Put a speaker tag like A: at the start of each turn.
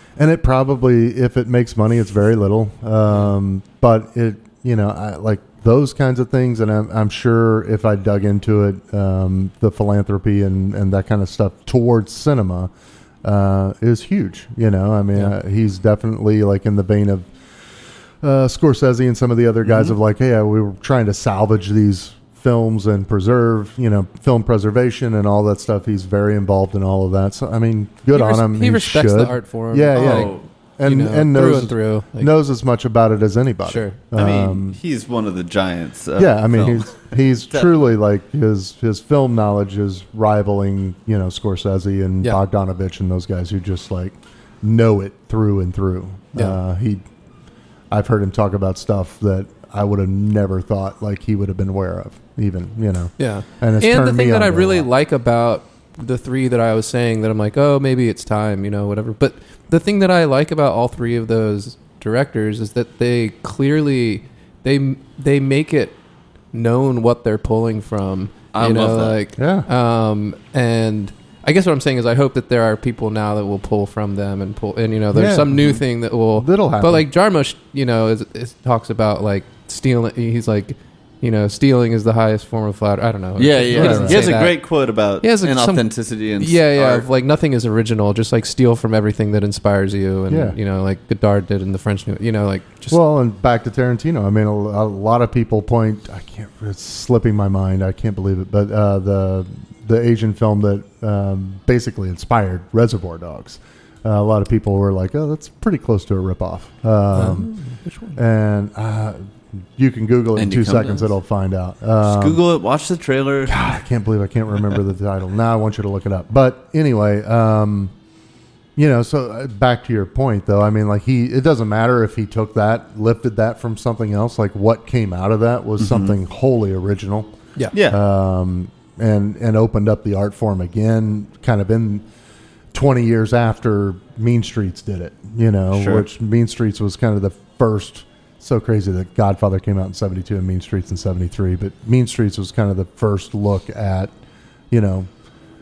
A: and it probably if it makes money it's very little um, but it you know I, like those kinds of things and I'm, I'm sure if i dug into it um, the philanthropy and, and that kind of stuff towards cinema uh, is huge you know i mean uh, he's definitely like in the vein of uh, Scorsese and some of the other guys
B: Mm-hmm.
A: of like, hey, uh, we were trying to salvage these films and preserve, you know, film preservation and all that stuff. He's very involved in all of that. So I mean, good
C: He
A: on
C: res-
A: him.
C: he respects the art form.
A: Yeah,
C: Oh,
A: yeah,
C: like,
A: and
C: you know,
A: and
C: through
A: knows
C: and through, like-
A: knows as much about it as anybody.
C: Sure.
B: I mean,
A: Um,
B: he's one of the giants. Of
A: yeah, I mean,
B: film.
A: he's he's truly like his his film knowledge is rivaling, you know, Scorsese and
C: Yeah.
A: Bogdanovich and those guys who just like know it through and through.
C: Yeah.
A: Uh, he, I've heard him talk about stuff that I would have never thought like he would have been aware of, even you know.
C: Yeah,
A: and it's
C: and the thing that I
A: on to a
C: really
A: lot.
C: like about the three that I was saying that I'm like, oh, maybe it's time, you know, whatever. But the thing that I like about all three of those directors is that they clearly they they make it known what they're pulling from.
B: I
C: you know,
B: love that.
C: like
A: Yeah.
C: um, and I guess what I'm saying is I hope that there are people now that will pull from them and pull, and you know, there's
A: Yeah.
C: some new thing that will
A: That'll happen.
C: But like Jarmusch, you know, is, is talks about like stealing. He's like, you know, stealing is the highest form of flattery. I don't know.
B: yeah,
C: He
B: yeah.
C: doesn't
B: He has
C: say
B: a
C: that.
B: great quote about
C: He has, like, some-
B: inauthenticity and
C: yeah, yeah.
B: art.
C: of, Like nothing is original. Just like steal from everything that inspires you, and
A: Yeah.
C: you know, like Godard did in the French New. You know, like just
A: well, and back to Tarantino. I mean, a, a lot of people point. I can't. It's slipping my mind. I can't believe it. But uh, the the Asian film that um, basically inspired Reservoir Dogs. Uh, a lot of people were like, "Oh, that's pretty close to a ripoff." Um,
C: which one?
A: and uh, you can Google it in two
B: Cummins?
A: seconds; it'll find out.
B: Just
A: Um,
B: Google it. Watch the trailer.
A: God, I can't believe I can't remember the title. Now I want you to look it up. But anyway, um, you know, so uh, back to your point, though. I mean, like he, it doesn't matter if he took that, lifted that from something else. Like what came out of that was something wholly original.
C: yeah,
B: Yeah.
A: Um, and and opened up the art form again, kind of in twenty years after Mean Streets did it. You know,
B: Sure.
A: which Mean Streets was kind of the first. So crazy that Godfather came out in '72 and Mean Streets in '73, but Mean Streets was kind of the first look at, you know,